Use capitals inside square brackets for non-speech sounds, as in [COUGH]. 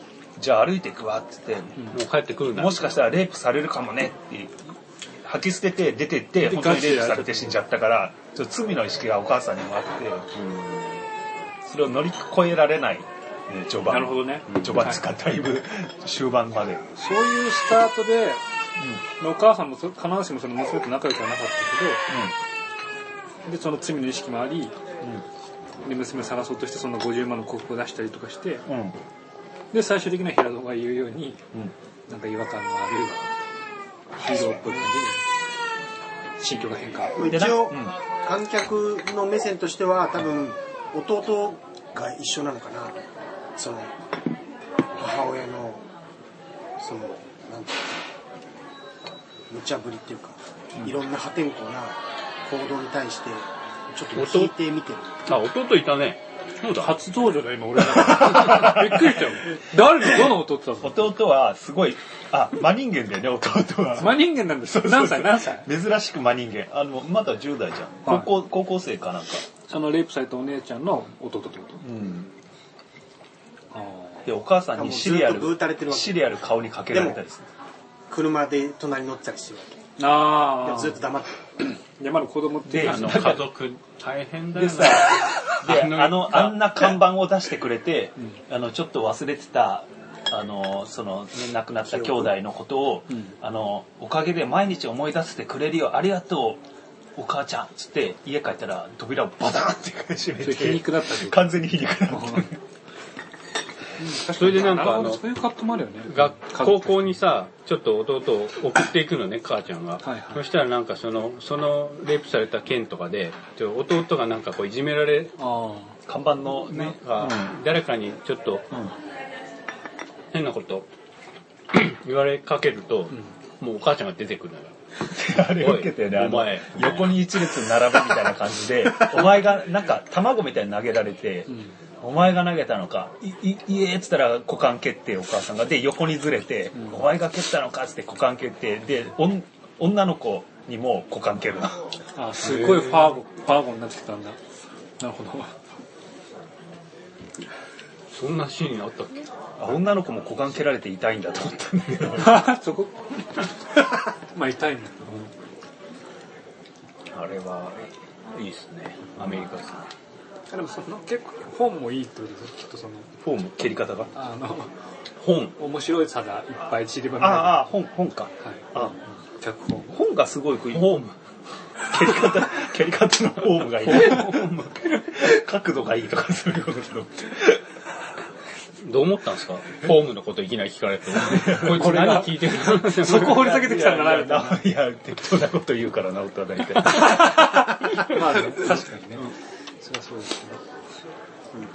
じゃあ歩いていくわって言っもう帰ってくるてな。もしかしたらレイプされるかもねって吐き捨てて出てって本当にレイプされて死んじゃったからちょっと罪の意識がお母さんにもあって。それを乗り越えられない、えー序あ。盤なるほどね。序盤ですか、だいぶ終盤までそういうスタートで、お母さんもそ必ずしもその娘と仲良くはなかったけど、で、その罪の意識もあり、で、娘を探そうとして、その50万の広告を出したりとかして、うんうんで、最終的には平戸が言うように、なんか違和感のある、ヒーローっぽい感じで、心境が変化。まあで一応、うん観客の目線としては、多分、弟が一緒なのかな。その、母親の、その、なんていうの無茶ぶりっていうか、いろんな破天荒な行動に対してちょっと聞いてみてるあ、弟いたね。 [LAUGHS] そうだ。初登場だよ、今俺 [LAUGHS] ら。びっくりしたよ。誰のどの弟だぞ。弟はすごい、あ、真人間だよね、弟は。真人間なんですよ。何歳何歳珍しく真人間。あの、まだ10代じゃん。高校、高校生かなんか。そのレイプされたお姉ちゃんの弟ってことうん。あで、お母さんにシリアもうずっとブー垂れてるル、わけシリアル顔にかけられたりする。車で隣に乗ってたりしてるわけーあでもずっー。と黙ってるいや、まだ子供ってであなの、んか家族、大変だよでねさ、で、ああのの、あんな看板を出してくれて、あの、ちょっと忘れてた、あの、その、ね亡くなった兄弟のことを、あの、おかげで毎日思い出せてくれるよ、ありがとう、お母ちゃん、つって、家帰ったら扉をバタンって閉めそれ皮て、肉だったけど。完全に皮肉だった。それでなんかあるほのど、そういうカットもあるよね。が家高族校にさちょっと弟を送っていく [LAUGHS] のね母ちゃんが、はいはいそしたらなんかそのそのレイプされた件とかでちょ弟がなんかこういじめられあ看板のね、なんか誰かにちょっとうん変なこと [CLEARS THROAT] 言われかけると、もうお母ちゃんが出てくるのよ [LAUGHS] あれ受けてね、あおの前、横に一列並ぶみたいな感じ [LAUGHS] で、お前が、なんか、卵みたいに投げられて、お前が投げたのか、い、い、いえっつったら股間蹴って、お母さんが。で、横にずれて、お前が蹴ったのかっつって股間蹴って、で、おん女の子にも股間蹴るの。あ。ああ、すごいファーゴ、ファーゴになってきたんだ。なるほど。そんなシーンあったっけあ女の子も股間蹴られて痛いんだと思ったんだけど。[LAUGHS] そこ [LAUGHS] まあ痛いんだけど。あれは、いいっすねアメリカさあでもその結構本もいいってことですよきっとそのフォーム、蹴り方が。あの本面白いさがいっぱい散りばめあられてあ、ああ、本、本か。はあい、脚本本がすごい食い、ホーム蹴り [LAUGHS] 方、蹴り方のフォームがいい。角度がいいとかそういうことだと思って。どう思ったんですかホームのこといきなり聞かれて [LAUGHS] こいつ何聞いてるのそこ掘り下げてきたんだなみたいいや、いや適当なこと言うからな、お互いって。なまあ、ね、確かにね、それはそうですね